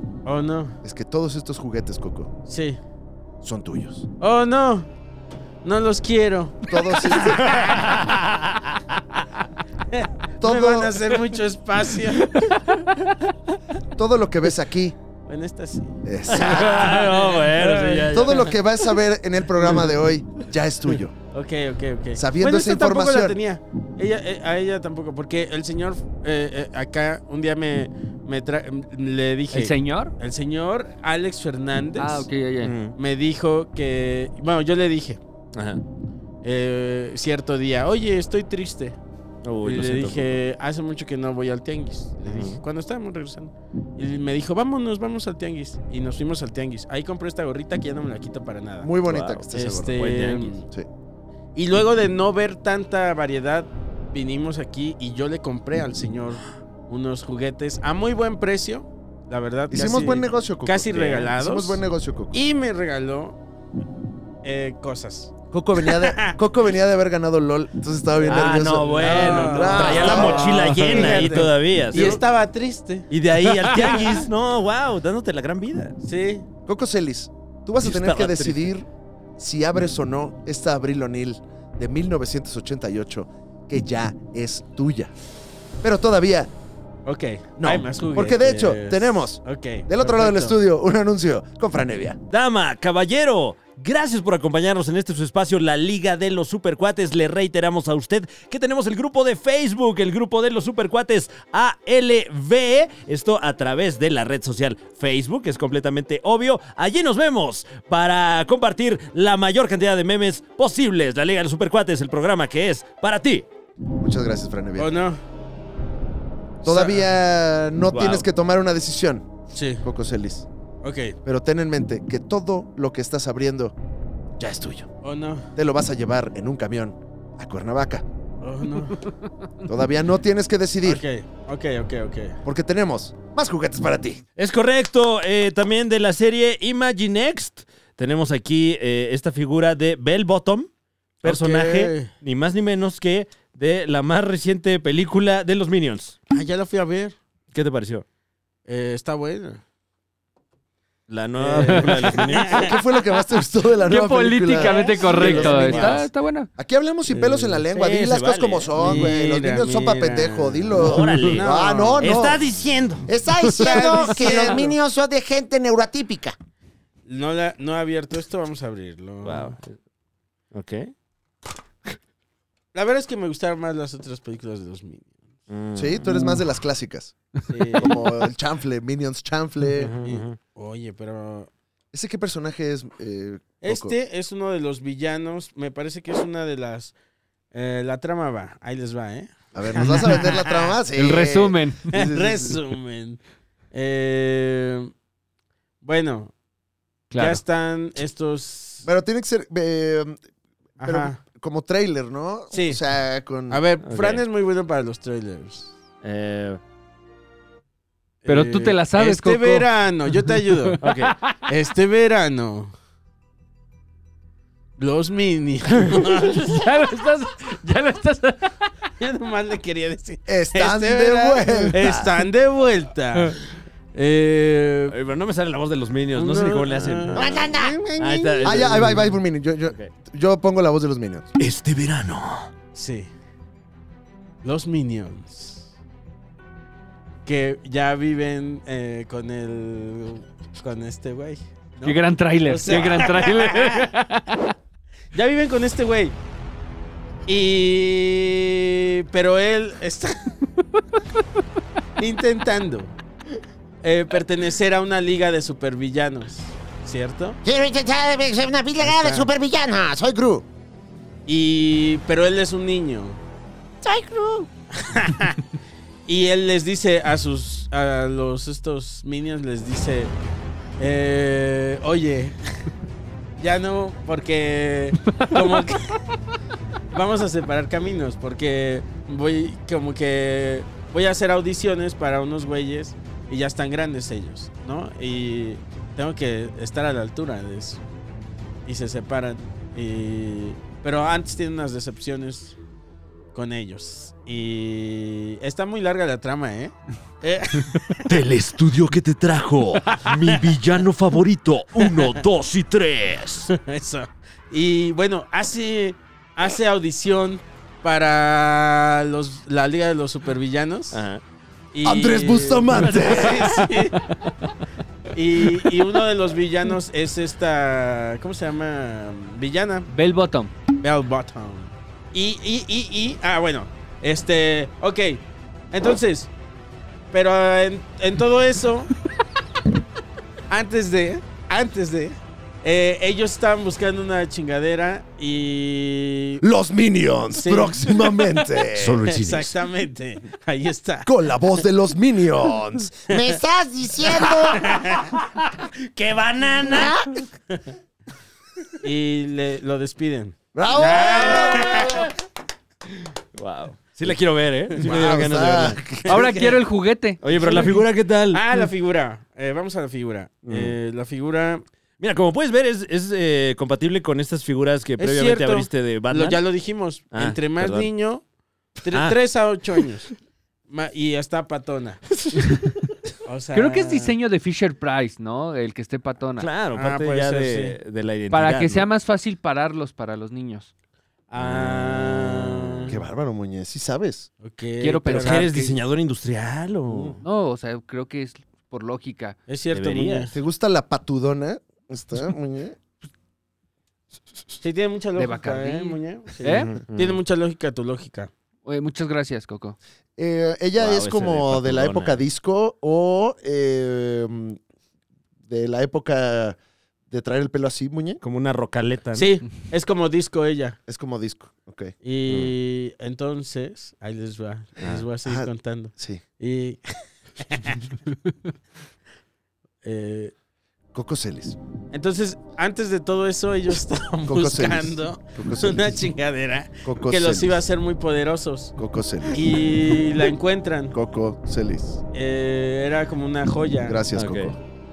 Oh, no. es que todos estos juguetes, Coco, Sí. son tuyos. Oh, no. No los quiero. Todos No Me van a todo, hacer mucho espacio. todo lo que ves aquí Bueno, esta sí. es... Ah, no, bueno, sí, ya, ya. Todo lo que vas a ver en el programa de hoy ya es tuyo. Ok, ok, ok. Sabiendo bueno, esa esta tampoco la información. tenía. Ella, eh, a ella tampoco, porque el señor eh, eh, acá un día me, me tra- le dije. ¿El señor? el señor Alex Fernández Ah, ok, ya, ya. Mm. me dijo que. Bueno, yo le dije Ajá. eh, cierto día, oye, estoy triste. Uy, y lo le siento. dije, hace mucho que no voy al tianguis. Le Ujú. dije, cuando estábamos regresando. Y me dijo, vámonos, vamos al tianguis. Y nos fuimos al tianguis. Ahí compré esta gorrita que ya no me la quito para nada. Muy bonita Wow. que estés este, Buen tianguis. Sí. Y luego de no ver tanta variedad, vinimos aquí y yo le compré al señor unos juguetes a muy buen precio. La verdad, Hicimos casi- buen negocio, Coco. casi regalados. Hicimos buen negocio, Coco. Y me regaló eh, cosas. Coco venía, de, Coco venía de haber ganado LOL, entonces estaba bien Ah, nervioso. Ah, no, bueno. No, traía la no. mochila llena ahí Fíjate. todavía. Y sí. estaba triste. Y de ahí al tianguis. No, wow, dándote la gran vida. Sí. Coco Celis, tú vas a Yo tener que estaba triste. decidir si abres o no esta Abril O'Neill de 1988 que ya es tuya. Pero todavía, Ok. No, Hay más juguetes. porque de hecho, tenemos Ok. del otro lado del perfecto. estudio, un anuncio con Franevia. Dama, caballero, Gracias por acompañarnos en este su espacio, la Liga de los Supercuates. Le reiteramos a usted que tenemos el grupo de Facebook, el grupo de los Supercuates ALV. Esto a través de la red social Facebook, es completamente obvio. Allí nos vemos para compartir la mayor cantidad de memes posibles. La Liga de los Supercuates, el programa que es para ti. Muchas gracias, Fran Evia. ¿O no? Todavía no Wow. tienes que tomar una decisión, Sí. Coco Celis. Ok. Pero ten en mente que todo lo que estás abriendo ya es tuyo. ¿O no? Te lo vas a llevar en un camión a Cuernavaca. ¿O no? Todavía no tienes que decidir, Ok, ok, ok, ok. porque tenemos más juguetes para ti. Es correcto. eh, también de la serie Imagine Next. Tenemos aquí eh, esta figura de Bell Bottom, personaje Ok. ni más ni menos que de la más reciente película de los Minions. Ah, ya la fui a ver. ¿Qué te pareció? Eh, está buena. La nueva película de los Minions. ¿Qué fue lo que más te gustó de la Qué nueva película? políticamente correcto. ¿eh? niños. Está, está buena. Aquí hablamos sin pelos en la lengua. Sí, Dile se las cosas vale. como son, güey. Los Mira, niños son mira. papetejo, dilo. Órale. Ah, no, no. Está diciendo. Está diciendo que los minions son de gente neurotípica. No, la, no he abierto esto, vamos a abrirlo. Wow. Ok. La verdad es que me gustaron más las otras películas de los Minions. Mm. Sí, tú eres más de las clásicas. Sí. Como el chanfle, Minions chanfle. Ajá, ajá. Oye, pero... ¿Ese qué personaje es? eh, Coco? Este es uno de los villanos. Me parece que es una de las... eh, la trama va. Ahí les va, ¿eh? A ver, ¿nos vas a vender la trama? Sí. El resumen. Sí, sí, sí, sí. Resumen. Eh, bueno, ya Claro. están estos... Pero tiene que ser eh, pero- Ajá. como trailer, ¿no? Sí. O sea, con... A ver, Ok. Fran es muy bueno para los trailers. Eh, Pero tú te la sabes, Este Coco. verano, yo te ayudo. Este verano. Los mini. Ya lo estás. Ya lo estás. yo nomás le quería decir. Están Este de verano vuelta. Están de vuelta. ay, Eh, pero no me sale la voz de los Minions. No sé ni cómo le hacen. Ah. No. Ahí está, ahí está. Ah, ya, ahí va, ahí va, ahí va, Minion. Yo, yo, Ok. yo pongo la voz de los Minions. Este verano. Sí. Los minions. Que ya viven eh, con el. Con este güey. ¿no? Qué gran tráiler. O sea- Qué gran tráiler. Ya viven con este güey. Y. Pero él está. intentando. eh, pertenecer a una liga de supervillanos. ¿Cierto? Quiero intentar ser una villana de supervillana. Soy Gru. Y. Pero él es un niño. Soy Gru. Y él les dice a sus. A los. Estos minions les dice. eh, Oye. Ya no, porque. Como que. Vamos a separar caminos, porque voy. Como que. Voy a hacer audiciones para unos güeyes. Y ya están grandes ellos, ¿no? Y. Tengo que estar a la altura de eso. Y se separan. Y. Pero antes tienen unas decepciones con ellos. Y está muy larga la trama, ¿eh? Eh, Del estudio que te trajo. Mi villano favorito. Uno, dos y tres. Eso. Y bueno, hace, hace audición para los, la Liga de los Supervillanos. Ah. Y- Andrés Bustamante. Sí, sí. Y, y uno de los villanos es esta. ¿Cómo se llama? Villana. Bell Bottom. Bell Bottom. Y, y, y, y. Ah, bueno. Este. Ok. Entonces. Pero en, en todo eso. antes de. Antes de. eh, ellos estaban buscando una chingadera y. Los Minions, Sí. próximamente. Solo en cines. Exactamente. Ahí está. Con la voz de los Minions. Me estás diciendo. ¡Qué banana! Y le, lo despiden. ¡Bravo! Wow. Sí la quiero ver, ¿eh? Sí me Wow, dieron ganas de está- verla. Ahora quiero el juguete. Oye, pero la figura, Mm. ¿qué tal? Ah, la figura. Eh, vamos a la figura. Eh, la figura. Mira, como puedes ver, es, es, eh, compatible con estas figuras que Es previamente cierto. abriste de Batman. Lo- ya lo dijimos. Ah, entre más perdón. niño, Ah. 3 a 8 años. Ma- y hasta patona. O sea- Creo que es diseño de Fisher Price, ¿no? El que esté patona. Claro, Ah, parte puede ya ser, de, de la identidad. Para que ¿no? sea más fácil pararlos para los niños. Ah. Qué bárbaro, Muñez. Sí sabes. Ok, Quiero pero- ¿Pero qué eres que- diseñador industrial o...? No, o sea, creo que es por lógica. Es cierto, Deberías. Muñoz. ¿Te gusta la patudona? ¿Está, Muñe? Sí, tiene mucha lógica, Bacardí. ¿eh, Muñe? Sí. ¿Eh? Mm, Tiene mucha lógica tu lógica. Oye, muchas gracias, Coco. Eh, ella Wow, es ese como de de, la papelona. época disco o eh, de la época de traer el pelo así, muñe. Como una rocaleta. ¿no? Sí, es como disco ella. Es como disco, ok. Y entonces, ahí les va, les voy a seguir Ah. contando. Sí. Y... Eh, Coco Celis. entonces, antes de todo eso, ellos estaban Coco Celis. buscando Coco una Celis. chingadera Coco que los Celis. iba a hacer muy poderosos. Coco Celis. Y la encuentran. Coco Celis. Eh, era como una joya. Gracias, Ok. Coco.